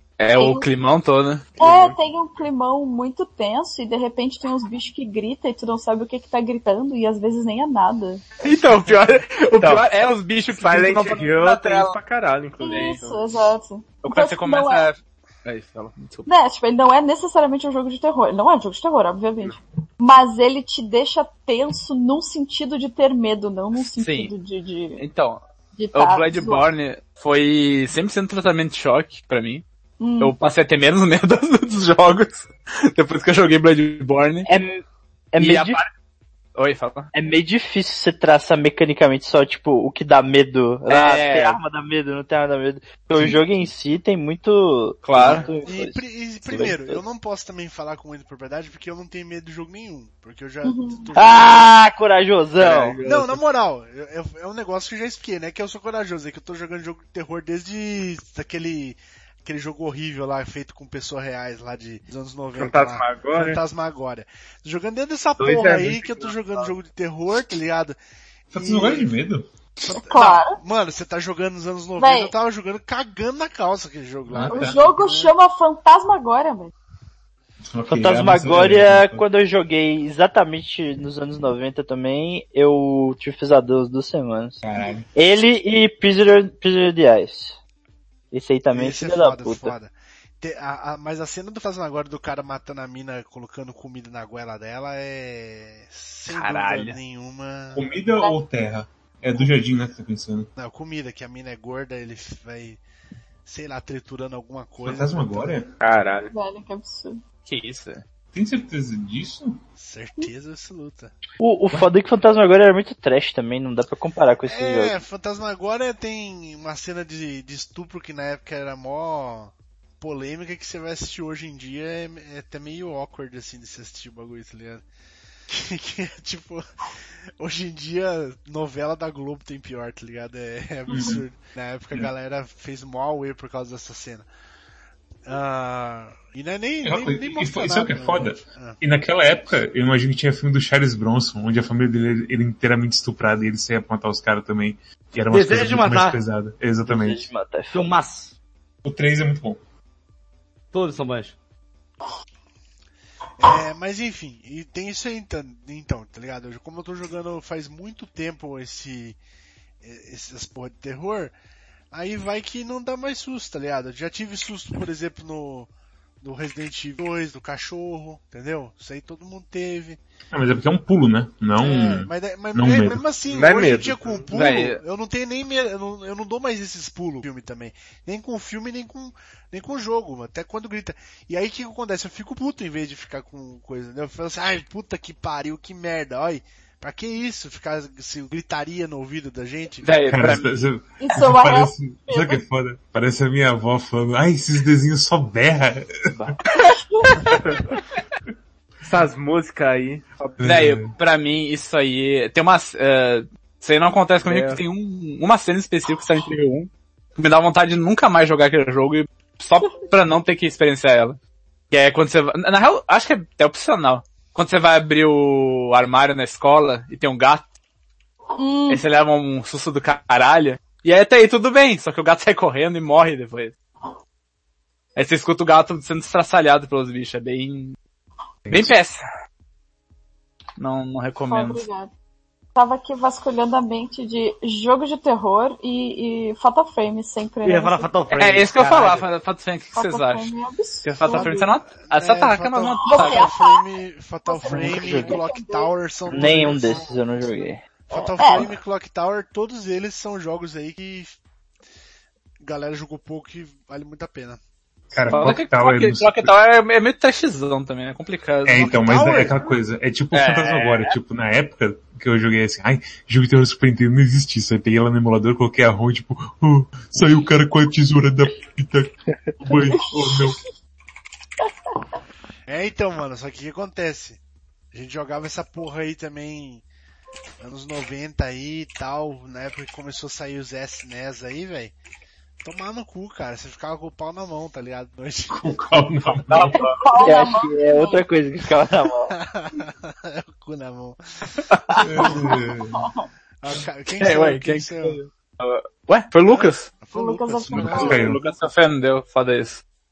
É o climão todo, né? É, tem um climão muito tenso e de repente tem uns bichos que gritam e tu não sabe o que que tá gritando e às vezes nem é nada. Então, o pior, o Então, pior é os bichos que dizem que não Silent tão Hill na tem tela. isso pra caralho, inclusive. Isso, exato. Quando Então, você tipo, começa não é, a... Aí, fala, desculpa. né, tipo, ele não é necessariamente um jogo de terror. Ele Não é um jogo de terror, obviamente. Mas ele te deixa tenso num sentido de ter medo, não num sentido de de, Então, de tá o Bloodborne foi 100% tratamento de choque pra mim. Hum. Eu passei a ter menos medo dos- dos jogos depois que eu joguei Bloodborne. É, é, E meio a di- parte- Oi, fala. é meio difícil você traçar mecanicamente só, tipo, o que dá medo. Ah, É. tem arma dá medo, não tem arma dá medo. Porque o jogo em si tem muito... Claro. muito- E, pri- e primeiro, eu não posso também falar com muita propriedade porque eu não tenho medo de jogo nenhum. Porque eu já. tô Ah, É, corajosão! Não, na moral, eu- eu- é um negócio que eu já expliquei, né? Que eu sou corajoso, é que eu tô jogando jogo de terror desde aquele, aquele jogo horrível lá, feito com pessoas reais lá de, dos anos 90. Fantasma lá. agora. Fantasma agora. Tô jogando dentro dessa Dois porra é aí muito que eu tô jogando jogo de terror, tá ligado? Tá tendo lugar de medo? Claro. Não, mano, você tá jogando nos anos 90, Véi. eu tava jogando cagando na calça aquele jogo lá. tá. Ah, O jogo chama Fantasmagória, mano. Ok, Fantasmagória, avança- quando eu joguei exatamente nos anos 90 também, eu tive pesadelos duas semanas. Caralho. Ele e Prisoner, Prisoner the Ice. Esse aí também, é Esse é filho da puta. foda. Te- a- a- mas a cena do Fazendo Agora do cara matando a mina, colocando comida na goela dela é. Sem Caralho. dúvida nenhuma. Comida ou terra? É do jardim, né, que tá pensando. Não, comida, que a mina é gorda, ele vai, sei lá, triturando alguma coisa. Fantasmagória? Caralho. Velho, que absurdo. Que isso? velho? Tem certeza disso? Certeza absoluta. O, o foda é que Fantasmagória era muito trash também, não dá pra comparar com esse jogo. É, Fantasmagória tem uma cena de, de estupro que na época era mó polêmica que você vai assistir hoje em dia é, é até meio awkward assim de se assistir o bagulho, tá ligado? Que, que é tipo, hoje em dia novela da Globo tem pior, tá ligado? É, é Uhum. absurdo. Na época É. a galera fez mó away por causa dessa cena. Ah, e não é nem, Eu- nem, nem isso- mostra isso é o nada, que é né? foda? Ah. E naquela época, eu imagino que tinha filme do Charles Bronson, onde a família dele era inteiramente estuprada e ele saía pra matar os caras também. E era uma Desejo coisa de muito mais matar. pesada. Exatamente. Gente, mano, tá foda. Filmaço. O 3 é muito bom. Todos são bons. É, mas enfim, e tem isso aí então, então, tá ligado? Eu- Como eu tô jogando faz muito tempo esse, eh, essas porra de terror, aí vai que não dá mais susto, tá ligado? Eu já tive susto, por exemplo, no, no Resident Evil 2, do cachorro, entendeu? Isso aí todo mundo teve. Ah, mas é porque é um pulo, né? Não. É, mas da- mas não me- medo. mesmo assim, Não é hoje em medo. dia com o pulo, Véi, eu não tenho nem medo, eu não, eu não dou mais esses pulos no filme também. Nem com o filme, nem com, nem com o jogo, até quando grita. E aí o que que acontece? Eu fico puto em vez de ficar com coisa, né? Eu falo assim, ai, puta que pariu, que merda, olha. Pra que isso? Ficar se gritaria no ouvido da gente? Velho, pra Cara, mim, isso- isso- Isso é uma real. parece, sabe o que é foda? Parece a minha avó falando, ai, esses desenhos só berra. Essas músicas aí. velho, pra mim, isso aí, tem uma, eh, isso aí não acontece comigo, É. porque tem um, uma cena específica, Silent Hill 1, que me dá vontade de nunca mais jogar aquele jogo, e só pra não ter que experienciar ela. Que é quando você vai, na na real, acho que é até opcional. Quando você vai abrir o armário na escola e tem um gato, Hum, Aí você leva um susto do caralho. E aí até aí tudo bem, só que o gato sai correndo e morre depois. Aí você escuta o gato sendo estraçalhado pelos bichos, é bem... Bem péssimo. Não, não recomendo. obrigado. Tava aqui vasculhando a mente de jogo de terror e, e Fatal Frame sempre. Eu ia falar Fatal Frame. É, isso que eu ia falar, caralho. Fato Fato Frank, o que Fatal vocês acham? Frame é Você absurdo. faz a frente, você não ah, você É, ataca, mas não Fatal, um ataca. Fatal Frame, Fatal Você nunca Frame, jogou. Clock Tower são todos- Nenhum desses eu assim. não joguei. Fatal É. Frame, Clock Tower, todos eles são jogos aí que galera jogou pouco e vale muito a pena. Cara, Fala que Clock Tower é Clock- do- Clock Tower é é meio trashzão também, é complicado. É, então, mas Tower? é aquela coisa. É tipo o É. Fantasmagória. Tipo, na época que eu joguei assim, ai, jogo de terror Super Nintendo não existe isso. Aí peguei ela no emulador, coloquei a ROM, tipo, "Oh, saiu o cara com a tesoura da pita. Mãe, oh não. É então, mano, só que o que acontece? A gente jogava essa porra aí também anos 90 aí e tal, na época que começou a sair os SNES aí, velho. Tomar no cu, cara. Você ficava com o pau na mão, tá ligado? Noite. Com calma, não. Pau Eu na acho que é outra coisa que ficava na mão. o cu na mão. É, Ah, cara, Quem É, saiu? ué, quem quem saiu? Ah, Ué, É, foi o Lucas? Foi o Lucas Lucas, Afonso. Lucas né? O caiu. Lucas se ofendeu, foda isso.